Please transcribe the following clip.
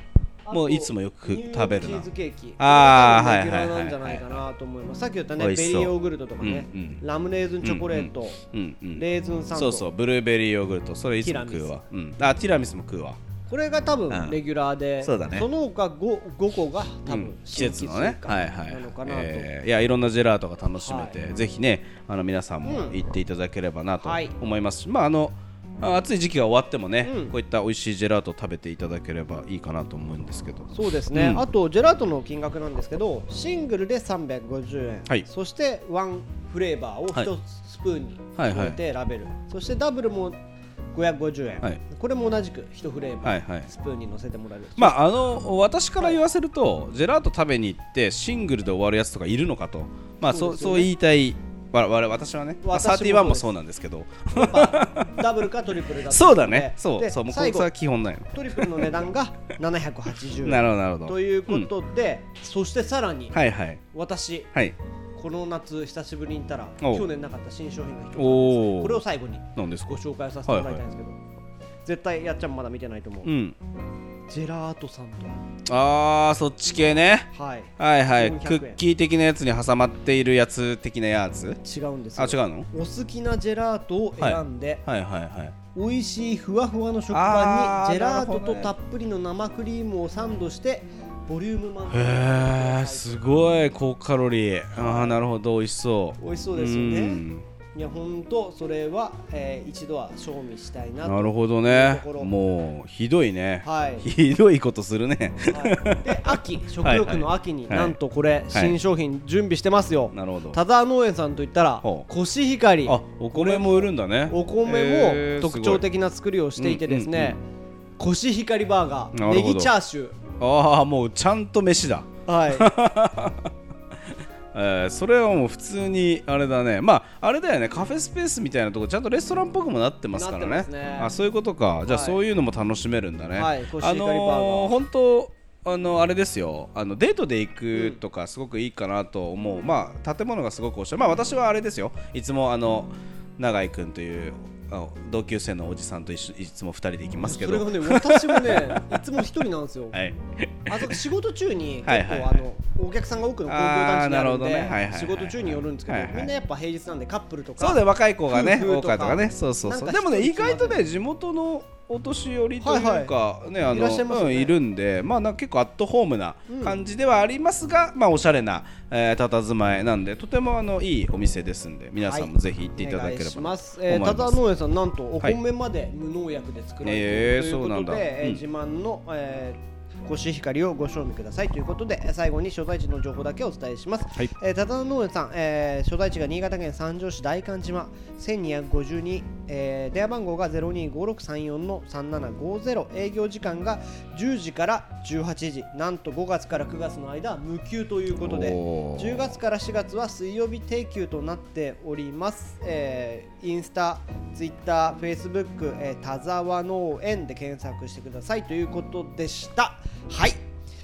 あともういつもよくニューヨーク食べるなチーズケーキあーレギュラーなんじゃないかなと思いますさっき言ったね美ベ味リしそうーヨーグルトとかね、うんうんラムレーズンチョコレート、うんうんレーズンサンそドうそうブルーベリーヨーグルトそれいつも食うわうんあティラミスも食うわこれが多うん分レギュラーで、そうだねの他 5, 5個が多うん分季節のね、はいはいなのかなと、えーいやいろんなジェラートが楽しめて、はぜひねあの皆さんもうん行っていただければなとはい思いますし、まああのあ暑い時期が終わってもね、うんこういった美味しいジェラートを食べていただければいいかなと思うんですけどそうですね、うんあとジェラートの金額なんですけどシングルで350円、はいそしてワンフレーバーをはい1スプーンにはいはい入れて選べる、そしてダブルも550円、はいこれも同じく1フレーバー、はいはいスプーンに乗せてもらえる、まああの私から言わせると、ジェラート食べに行ってシングルで終わるやつとかいるのかとまあそそう,、うですそよねう言いたいわわ私はね、まあ、私もそうです31もそうなんですけどやっぱダブルかトリプルだとそうだねそうでそうもうこ最れ後は基本だよトリプルの値段が780円なるほどなるほどということで、そしてさらに、うんはいはい私はいこの夏久しぶりに行ったらおう去年なかった新商品が一つおおこれを最後になんですかご紹介させてもらいたいんですけど、絶対やっちゃんまだ見てないと思う、うんジェラートサンあーそっち系ねドはいはいはい400クッキー的なやつに挟まっているやつ的なやつ違うんですあよ違うのお好きなジェラートを選んで、はいはいはい美味しいふわふわの食パあーンにジェラーなトるほどとねたっぷりの生クリームをサンドしてボリューム満へえ点すごい高カロリーああなるほど美味しそう美味しそうですよねんいや本当それは、えー一度は賞味したいなとなるほどいうねところもうひどいねはいひどいことするね はいで秋食欲の秋に、はいはないんとこれ、新商品準備してますよなるほど田沢農園さんといったらほうコシヒカリあお米も売るんだねお米へーも特徴的な作りをしていてですねコシヒカリバーガなーるほどネギチャーシュすごいああもうちゃんと飯だーはいえーそれはもう普通にあれだねまああれだよねカフェスペースみたいなとこちゃんとレストランっぽくもなってますからねなってますねあそういうことかじゃあはいそういうのも楽しめるんだね、はいコシヒあカリバーガーのー本当あのあれですよあのデートで行くとかすごくいいかなと思う、まあ建物がすごくおしゃれまあ私はあれですよいつもあの永井君というあの同級生のおじさんと一緒いつも2人で行きますけそどれがね私もねいつも一人なんですよはい、あと仕事中に結構はいはいはいあのお客さんが多くの工業団地にあるんあーなるほどねはいはいはいではい仕事中に寄るんですけはいはいどみんなやっぱ平日なんでカップルとかそうだよ若い子がね夫婦多とかかったからねそうそうそなうんかでもね一意人一人外とね地元のお年寄りというか、ねあのいらっしゃいますよねうん、いるんで、まあ、なんか結構アットホームな感じではありますが、まあ、おしゃれな、えー、佇まいなんでとてもあのいいお店ですんで皆さんもぜひ行っていただおければ願いとし思いまますす。。えー、ただ農園さんなんとお米まで無農薬で作られていえるーということで、そうなんだえーうん自慢の、えー、コシヒカリをご賞味くださいということでえー最後に所在地の情報だけお伝えします、はいえー、ただ農園さん、えー、所在地が新潟県三条市大観島1252、えー、電話番号が025634の3750営業時間が10時から18時なんと5月から9月の間は無休ということでおー10月から4月は水曜日定休となっております、えーインスタツイッターフェイスブック、えー田沢農園で検索してくださいということでしたはい